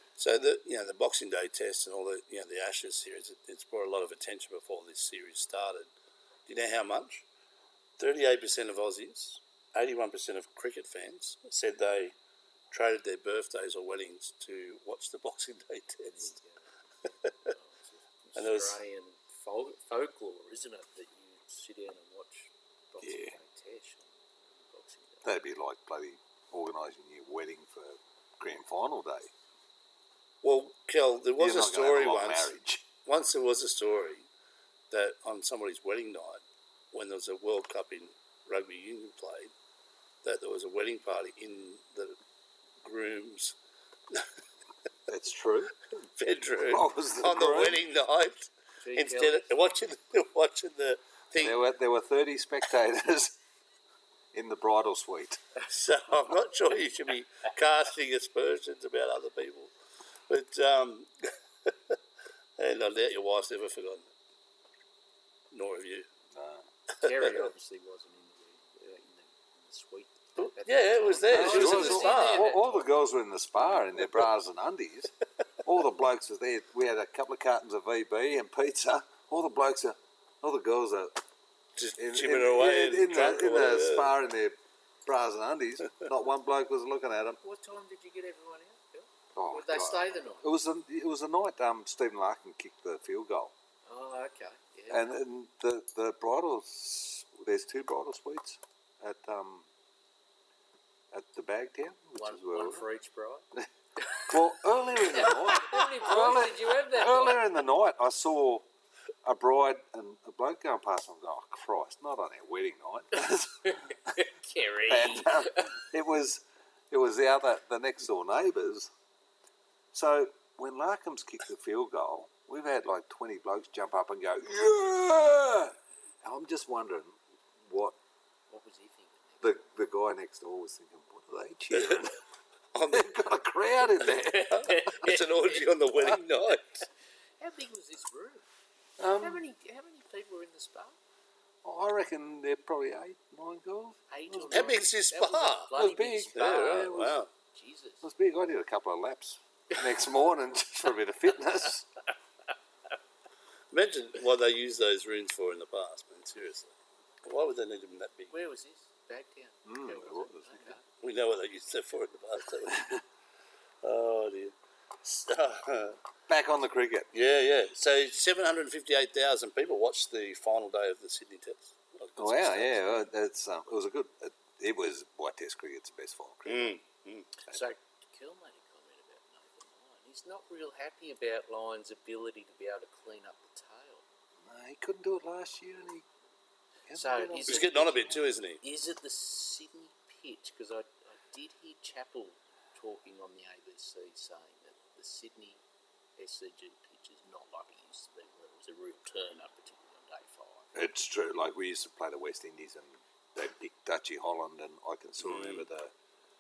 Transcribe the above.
So the you know the Boxing Day Test and all the you know the Ashes series, it, it's brought a lot of attention before this series started. Do you know how much? Thirty-eight percent of Aussies, eighty-one percent of cricket fans said they traded their birthdays or weddings to watch the Boxing Day Test. And there was- uh, Australian fol- folklore, isn't it? That you sit down and watch Boxing Yeah. Day Tesh and Boxing Day. That'd be like bloody organising your wedding for grand final day. Well, Kel, there was a You're not gonna have story long once. Marriage. Once there was a story that on somebody's wedding night, when there was a World Cup in rugby union played, that there was a wedding party in the groom's That's true. bedroom What was the on the groom? wedding night Gee, instead of watching the, watching the thing. There were there were thirty spectators in the bridal suite. So I'm not sure you should be casting aspersions about other people, but um, and I doubt your wife's ever forgotten. it. Nor have you. Terry obviously wasn't in the, uh, in the, in the suite. at that Yeah, it time. was there. Oh, She was it at was the in spa. there. All, all the girls were in the spa in their bras and undies. All the blokes were there. We had a couple of cartons of VB and pizza. All the blokes are. All the girls are Just in, chipping in- away in, and in the, drunk or in the whatever. spa in their bras and undies. Not one bloke was looking at them. What time did you get everyone out? Bill? Oh, Or did they God. stay the night? It was the it was the night um, Stephen Larkin kicked the field goal, Oh, okay. Yeah. and, and the the bridal s- there's two bridal suites at um at the Bagtown, which one, is where one we- for each bride. well earlier in the night, How many brides did you have that night? earlier in the night I saw a bride and a bloke going past. and I'm going, oh Christ, not on our wedding night. Kerry. and um, it was it was the other the next door neighbours. So when Larkham's kicked the field goal, we've had like twenty blokes jump up and go, yeah. And I'm just wondering what What was he thinking? the the guy next door was thinking. What are they cheering? On the, They've got a crowd in there. it's an orgy on the wedding night. How big was this room? how Um, many how many people were in the spa? I reckon they're probably eight, nine girls. Eight or How nine? big's this That was a spa? bloody It was big. spa. Yeah, right, it was- wow. Jesus. It was big. I did a couple of laps next morning just for a bit of fitness. Imagine what they used those rooms for in the past, man. Seriously, why would they need them that big? Where was this? Bagtown. Mm, How it was was, it? Okay. We know what they used them for in the past. Don't we? oh dear. So- Back on the cricket. yeah, yeah. So seven hundred fifty-eight thousand people watched the final day of the Sydney Test. Like, that's Oh, Wow, just- yeah, well, that's um, it was a good. It, it was White Test cricket's the best final cricket. Mm. So Kel made a comment about Nathan Lyon. He's not real happy about Lyon's ability to be able to clean up the tail. No, he couldn't do it last year, and he. hasn't So been on- is He's getting on a bit too, isn't he? Is it the Sydney pitch? Because I, I did hear Chappell talking on the ABC saying that the Sydney SCG pitch is not like it used to be. Well, it was a real turn up, particularly on day five. it's true. Like we used to play the West Indies, and they picked Dutchy Holland, and I can Mm. still remember the